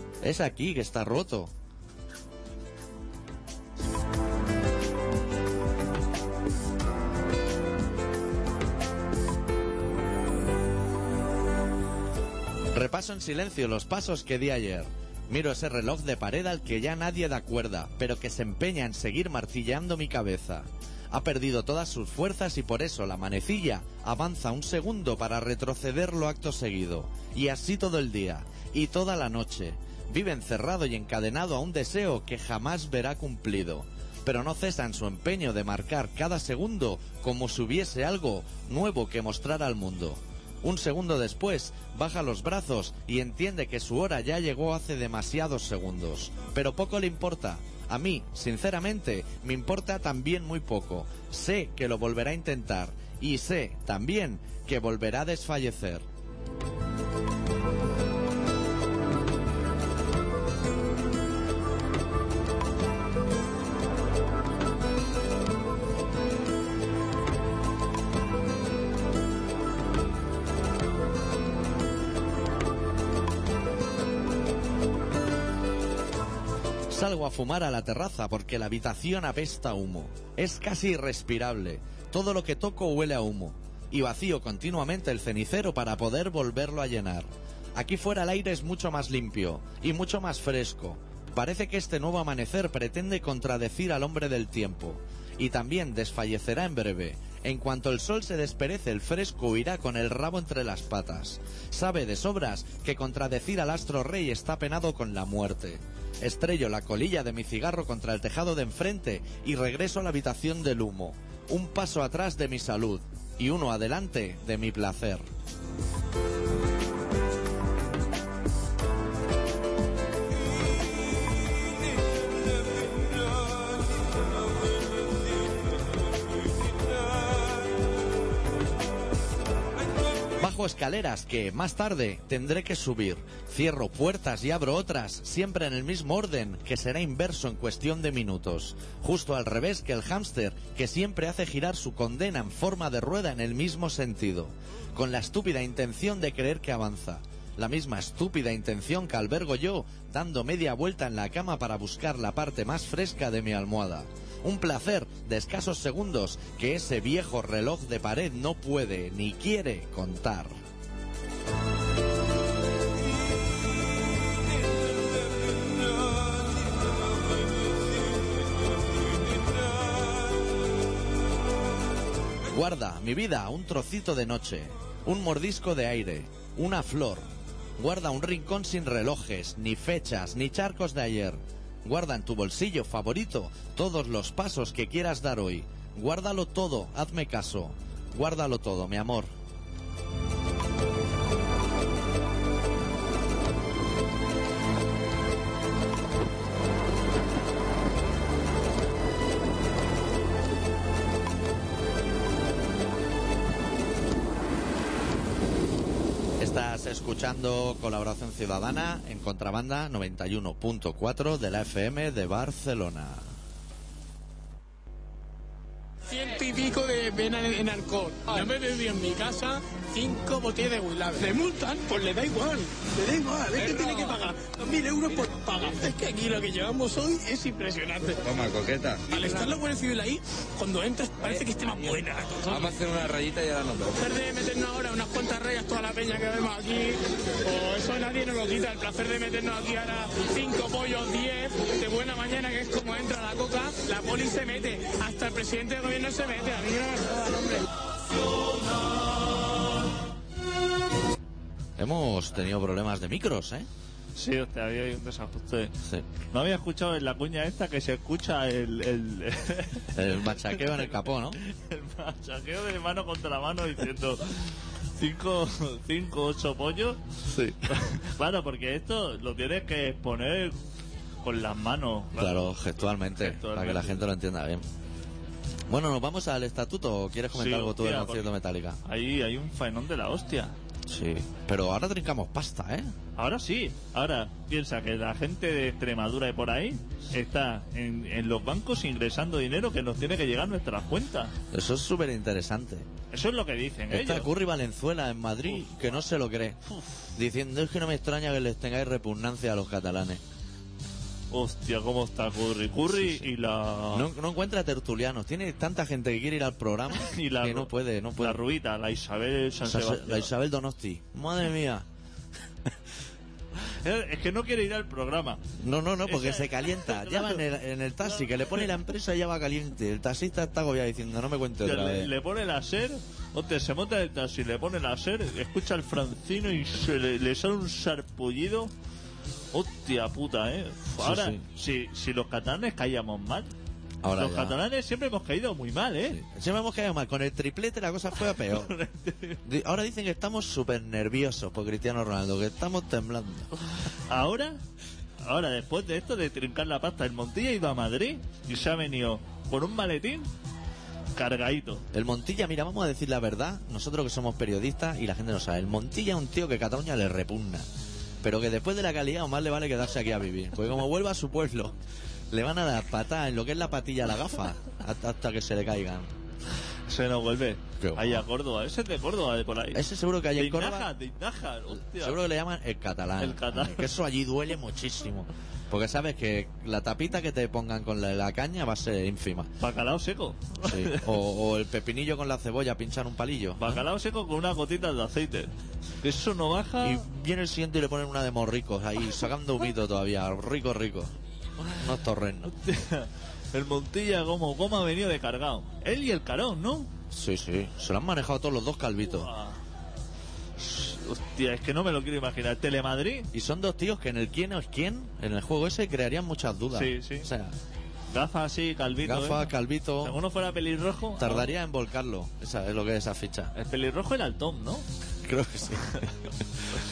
Es aquí que está roto. Repaso en silencio los pasos que di ayer. Miro ese reloj de pared al que ya nadie da cuerda, pero que se empeña en seguir martilleando mi cabeza. Ha perdido todas sus fuerzas y por eso la manecilla avanza un segundo para retrocederlo acto seguido. Y así todo el día, y toda la noche. Vive encerrado y encadenado a un deseo que jamás verá cumplido. Pero no cesa en su empeño de marcar cada segundo como si hubiese algo nuevo que mostrar al mundo. Un segundo después, baja los brazos y entiende que su hora ya llegó hace demasiados segundos. Pero poco le importa. A mí, sinceramente, me importa también muy poco. Sé que lo volverá a intentar y sé también que volverá a desfallecer. Salgo a fumar a la terraza porque la habitación apesta a humo. Es casi irrespirable. Todo lo que toco huele a humo. Y vacío continuamente el cenicero para poder volverlo a llenar. Aquí fuera el aire es mucho más limpio y mucho más fresco. Parece que este nuevo amanecer pretende contradecir al hombre del tiempo. Y también desfallecerá en breve. En cuanto el sol se desperece, el fresco huirá con el rabo entre las patas. Sabe de sobras que contradecir al astro rey está penado con la muerte. Estrello la colilla de mi cigarro contra el tejado de enfrente y regreso a la habitación del humo. Un paso atrás de mi salud y uno adelante de mi placer. Bajo escaleras que más tarde tendré que subir. Cierro puertas y abro otras, siempre en el mismo orden, que será inverso en cuestión de minutos. Justo al revés que el hámster, que siempre hace girar su condena en forma de rueda en el mismo sentido, con la estúpida intención de creer que avanza. La misma estúpida intención que albergo yo, dando media vuelta en la cama para buscar la parte más fresca de mi almohada. Un placer de escasos segundos que ese viejo reloj de pared no puede ni quiere contar. Guarda, mi vida, un trocito de noche, un mordisco de aire, una flor. Guarda un rincón sin relojes, ni fechas, ni charcos de ayer. Guarda en tu bolsillo favorito todos los pasos que quieras dar hoy. Guárdalo todo, hazme caso. Guárdalo todo, mi amor. Estás escuchando Colaboración Ciudadana en Contrabanda 91.4 de la FM de Barcelona. Ciento y pico de pena en, en alcohol. Yo me bebí en mi casa cinco botellas de Willave. ¿Le multan? Pues le da igual. Le da igual. Es que tiene que pagar dos mil euros por paga. Es que aquí lo que llevamos hoy es impresionante. Toma, coqueta. Al estar la Guardia Civil ahí, cuando entras parece que esté más buena. la cosa. Vamos a hacer una rayita y ahora nos vemos. placer de meternos ahora unas cuantas rayas toda la peña que vemos aquí, o eso nadie nos lo quita, el placer de meternos aquí ahora cinco pollos, diez, de buena mañana, que es como entra la coca, la poli se mete, hasta el presidente del gobierno se mete, a mí no me jodan, hombre. Hemos tenido problemas de micros, ¿eh? Sí, hostia, había ahí un desajuste. Sí. No había escuchado en la cuña esta que se escucha el, el, El machaqueo en el capó, ¿no? el machaqueo de mano contra mano diciendo cinco, cinco ocho pollos. Sí. claro, porque esto lo tienes que exponer con las manos. Claro, gestualmente, para que la Gestualmente. gente lo entienda bien. Bueno, ¿nos vamos al estatuto o quieres comentar Sí, algo tú del hostia, concierto porque- Metallica? Ahí hay un faenón de la hostia. Sí. Pero ahora trincamos pasta, ¿eh? Ahora sí, ahora piensa que la gente de Extremadura y por ahí está en, en los bancos ingresando dinero que nos tiene que llegar a nuestras cuentas. Eso es súper interesante. Eso es lo que dicen Está ellos. Curry Valenzuela en Madrid, Uf. que no se lo cree. Uf. Diciendo es que no me extraña que les tengáis repugnancia a los catalanes. Hostia, cómo está Curry. Curry Sí, sí. y la... No, no encuentra tertulianos. Tiene tanta gente que quiere ir al programa y la que no puede, no puede. La rubita, la Isabel O San sea, Sebastián. la Isabel Donosti. Madre mía. Eh, Es que no quiere ir al programa. No, no, no, porque Esa- se calienta. Ya va en el, en el taxi, que le pone la empresa y ya va caliente. El taxista está agobiado diciendo, no me cuente otra Le, vez. le pone la SER, hostia, se monta en el taxi, le pone la SER, escucha al francino y se le, le sale un sarpullido. Hostia puta, ¿eh? Sí, Ahora, sí. Si, si los catalanes caíamos mal, Ahora los ya. catalanes siempre hemos caído muy mal, ¿eh? Siempre hemos quedado mal. Con el triplete la cosa fue a peor. Di- Ahora dicen que estamos súper nerviosos por Cristiano Ronaldo, que estamos temblando. Ahora, ahora después de esto de trincar la pasta, el Montilla iba a Madrid y se ha venido con un maletín cargadito. El Montilla, mira, vamos a decir la verdad, nosotros que somos periodistas y la gente no sabe, el Montilla es un tío que Cataluña le repugna, pero que después de la calidad más le vale quedarse aquí a vivir, porque como vuelva a su pueblo, le van a dar patadas en lo que es la patilla a la gafa, hasta, hasta que se le caigan. se nos vuelve. Qué guapo. Ahí a Córdoba. Ese es de Córdoba, de por ahí. Ese seguro que hay de en Inaja, Córdoba. de Inaja. Hostia. Seguro que le llaman el catalán. El catalán. Que eso allí duele muchísimo. Porque sabes que la tapita que te pongan con la, la caña va a ser ínfima. Bacalao seco. Sí. O, o el pepinillo con la cebolla, pinchar un palillo. Bacalao seco con una gotita de aceite. Que eso no baja. Y viene el siguiente y le ponen una de morricos ahí, sacando humito todavía. Rico, rico. Unos torrenos. El Montilla, como, como ha venido de cargado. Él y el Carón, ¿no? Sí, sí. Se lo han manejado todos los dos calvitos. Ah. Hostia, es que no me lo quiero imaginar. Telemadrid, Y son dos tíos que en el quién es quién, en el juego ese, crearían muchas dudas. Sí, sí. O sea, gafas así, calvito. Gafa, ¿eh? Si Calvito. alguno fuera pelirrojo. Tardaría en volcarlo. Esa es lo que es esa ficha. El pelirrojo era el Tom, ¿no? Creo que sí.